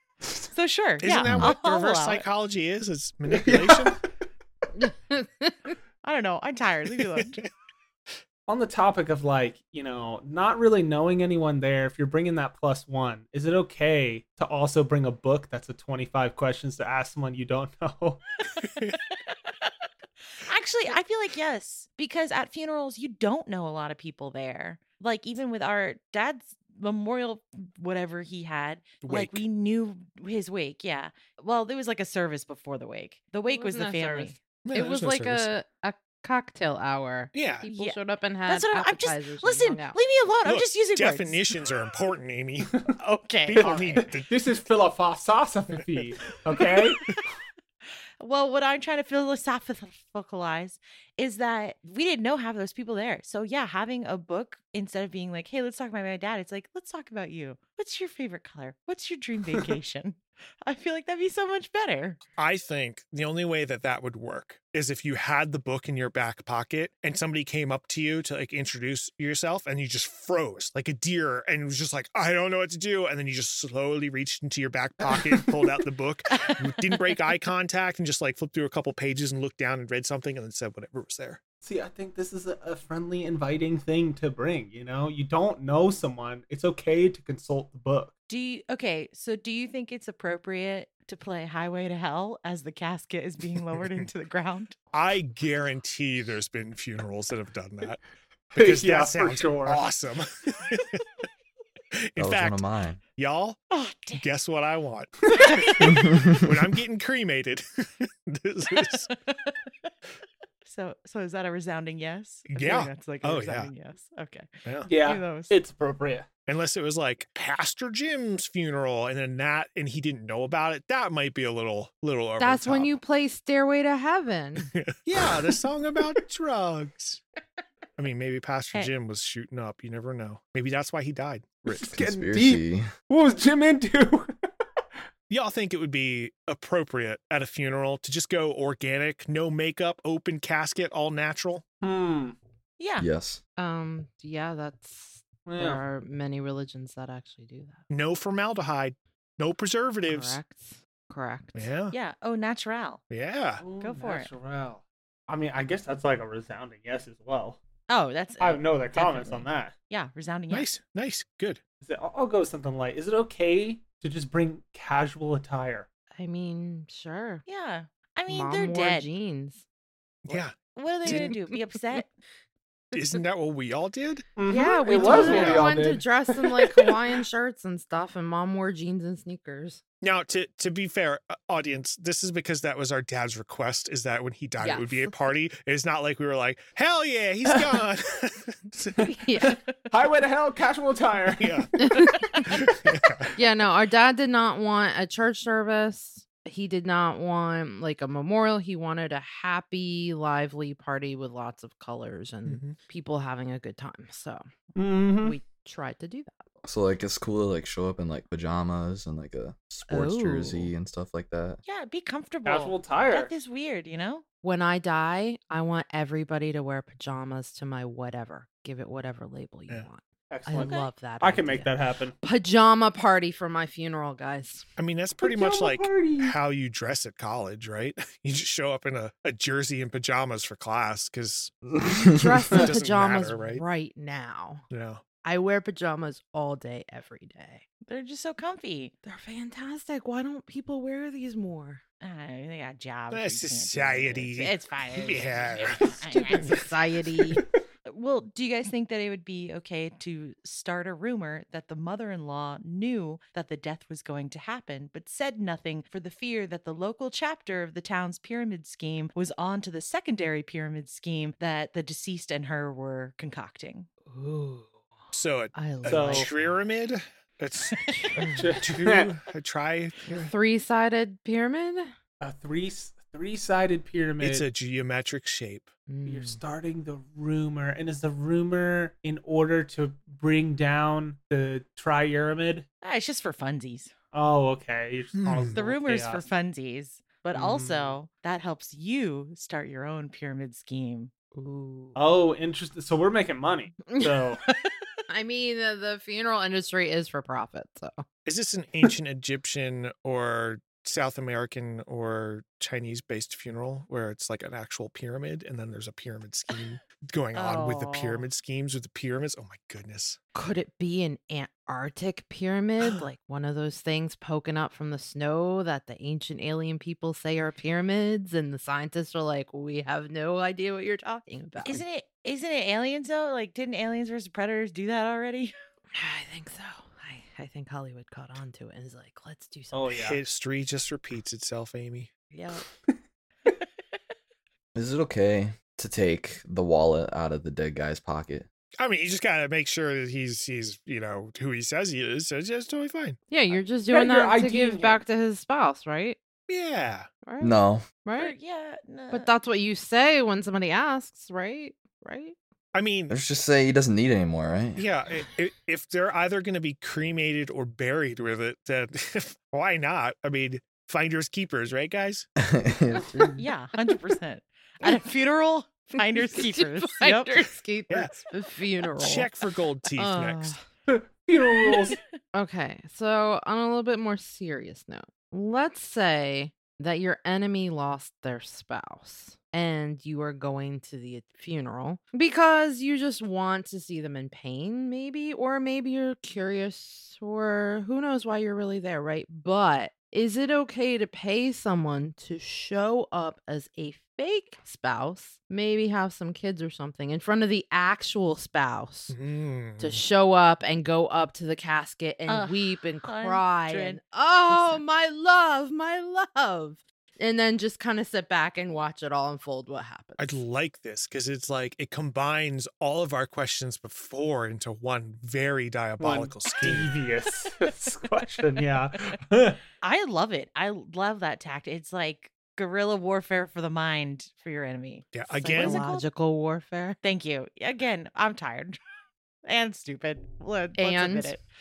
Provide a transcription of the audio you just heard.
So sure, Isn't yeah, that what I'll reverse allow it. psychology is? It's manipulation. I don't know. I'm tired. Leave me alone. on the topic of like you know not really knowing anyone there if you're bringing that plus one is it okay to also bring a book that's a 25 questions to ask someone you don't know Actually, I feel like yes, because at funerals you don't know a lot of people there. Like even with our dad's memorial, whatever he had, like we knew his wake. Yeah, well, there was like a service before the wake. The wake was the wasn't a family. service. it was like a, a cocktail hour. Yeah. People Uh, Yeah. showed up and had That's what I'm, I'm appetizers. just. and Listen, leave hung me alone. out. I'm Look, just using words. Definitions are important, Amy. Okay. People all need right. the this is philosophy okay Well, what I'm trying to philosophicalize is that we didn't know half of those people there. So yeah, having a book instead of being like, "Hey, let's talk about my dad," it's like, "Let's talk about you. What's your favorite color? What's your dream vacation?" I feel like that'd be so much better. I think the only way that that would work is if you had the book in your back pocket and somebody came up to you to like introduce yourself and you just froze like a deer and was just like, I don't know what to do. And then you just slowly reached into your back pocket, pulled out the book, didn't break eye contact, and just like flipped through a couple pages and looked down and read something and then said whatever was there. see i think this is a, a friendly inviting thing to bring you know you don't know someone it's okay to consult the book Do you okay? So do you think it's appropriate to play Highway to Hell as the casket is being lowered into the ground? I guarantee there's been funerals that have done that because yeah that for sounds sure awesome. That in was one fact, of mine. y'all, Oh, damn. guess what I want? when I'm getting cremated, this is So, so is that a resounding yes? I feel Yeah. like that's like a Oh, yeah. resounding yes. Okay. Yeah. Knew Yeah, that was- it's appropriate. Unless it was like Pastor Jim's funeral and then that and he didn't know about it. That might be a little little over. the That's when top. you play Stairway to Heaven. Yeah, the song about drugs. I mean, maybe Pastor Hey. Jim was shooting up. You never know. Maybe that's why he died. Rich. It's getting deep. Conspiracy. What was Jim into? Y'all think it would be appropriate at a funeral to just go organic, no makeup, open casket, all natural? hmm. Yeah. Yes. um, yeah, that's there Yeah. are many religions that actually do that. No formaldehyde, no preservatives. Correct. Correct. Yeah. Yeah. Oh, natural. Yeah. Go for it. it. I mean, I guess that's like a resounding yes as well. Oh, that's I uh, have no other comments on definitely. that. Yeah, resounding yes. Nice. Nice. Good. Is it, I'll I'll go with something like, is it okay to just bring casual attire? I mean, sure. Yeah. I mean, Mom they're wore dead. Jeans. Yeah. What are they going to do? Be upset? Isn't that what we all did? Yeah, Mm-hmm. it we told was what we all everyone to did. dress in like Hawaiian shirts and stuff, and mom wore jeans and sneakers. Now, to to be fair, uh, audience, this is because that was our dad's request. Is that when he died, it would be a Yes. party. It's not like we were like, hell yeah, he's gone. Yeah. Highway to hell, casual attire. yeah. yeah, no, our dad did not want a church service. He did not want like a memorial. He wanted a happy, lively party with lots of colors and Mm-hmm. Mhm. people having a good time. So hmm we tried to do that. So like it's cool to like show up in like pajamas and like a sports jersey Oh. and stuff like that. yeah, be comfortable. Casual Death attire. is weird, you know? When I die, I want everybody to wear pajamas to my whatever. Give it whatever label you Yeah. want. I Excellent. love that. I can make idea. that happen. Pajama party for my funeral, guys. I mean, that's pretty much Pajama like party. how you dress at college, right? You just show up in a, a jersey and pajamas for class because, dress in It doesn't pajamas matter, right? right? now. you know, I wear pajamas all day, every day. They're just so comfy. They're fantastic. Why don't people wear these more? I don't know, they got jobs. Eh, where you can't do that. society. It's fine. Yeah. Stupid society. Well, do you guys think that it would be okay to start a rumor that the mother in law knew that the death was going to happen, but said nothing for the fear that the local chapter of the town's pyramid scheme was on to the secondary pyramid scheme that the deceased and her were concocting? Ooh. so a, I a So- love pyramid. It's two. a I try. three sided pyramid. three three sided pyramid. It's a geometric shape. Mm. You're starting the rumor, and is the rumor in order to bring down the triuramid? Ah, it's just for funsies. Oh, okay. You're just Hmm. causing Mm, The a little rumor's for chaos. funsies, but Mm-hmm. Mm. also that helps you start your own pyramid scheme. Ooh. Oh, interesting. So we're making money. So I mean, the, the funeral industry is for profit, so Is this an ancient Egyptian or South American or Chinese based funeral where it's like an actual pyramid and then there's a pyramid scheme going on with the Oh. pyramid schemes with the pyramids? Oh my goodness. could it be an Antarctic pyramid, like one of those things poking up from the snow that the ancient alien people say are pyramids, and the scientists are like, "We have no idea what you're talking about." Isn't it? Isn't it aliens though? Like, didn't aliens versus predators do that already? I think so. I, I think Hollywood caught on to it and is like, "Let's do something." Oh, yeah. History just repeats itself, Amy. yeah. Is it okay to take the wallet out of the dead guy's pocket? I mean, you just gotta make sure that he's he's you know who he says he is. So it's just totally fine. Yeah, you're just Yeah, doing you're that to IDing give him. back to his spouse, right? Yeah, Right? No. Or- Right? yeah. No. But that's what you say when somebody asks, right? Right? I mean, Let's just say he doesn't need it anymore, right? yeah. i- i- If they're either gonna be cremated or buried with it, then why not? I mean, finders keepers, right, guys? yeah, hundred percent at a funeral. Finders keepers. Yep. Finders keepers. Funeral. Check for gold teeth Uh, next. funeral rules. Okay, so on a little bit more serious note, let's say that your enemy lost their spouse and you are going to the funeral because you just want to see them in pain, maybe, or maybe you're curious, or who knows why you're really there, right? But is it okay to pay someone to show up as a fake spouse, maybe have some kids or something in front of the actual spouse? to Mm. show up and go up to the casket and A weep and cry hundred and oh percent. my love my love and then just kind of sit back and watch it all unfold what happens. I'd like this because it's like it combines all of our questions before into one very diabolical scheme. devious question. Yeah. I love it. I love that tactic. It's like guerrilla warfare for the mind for your enemy. Yeah, It's like, what again, is it called? Psychological warfare. Thank you. Again, I'm tired and stupid. Let, us And- admit it.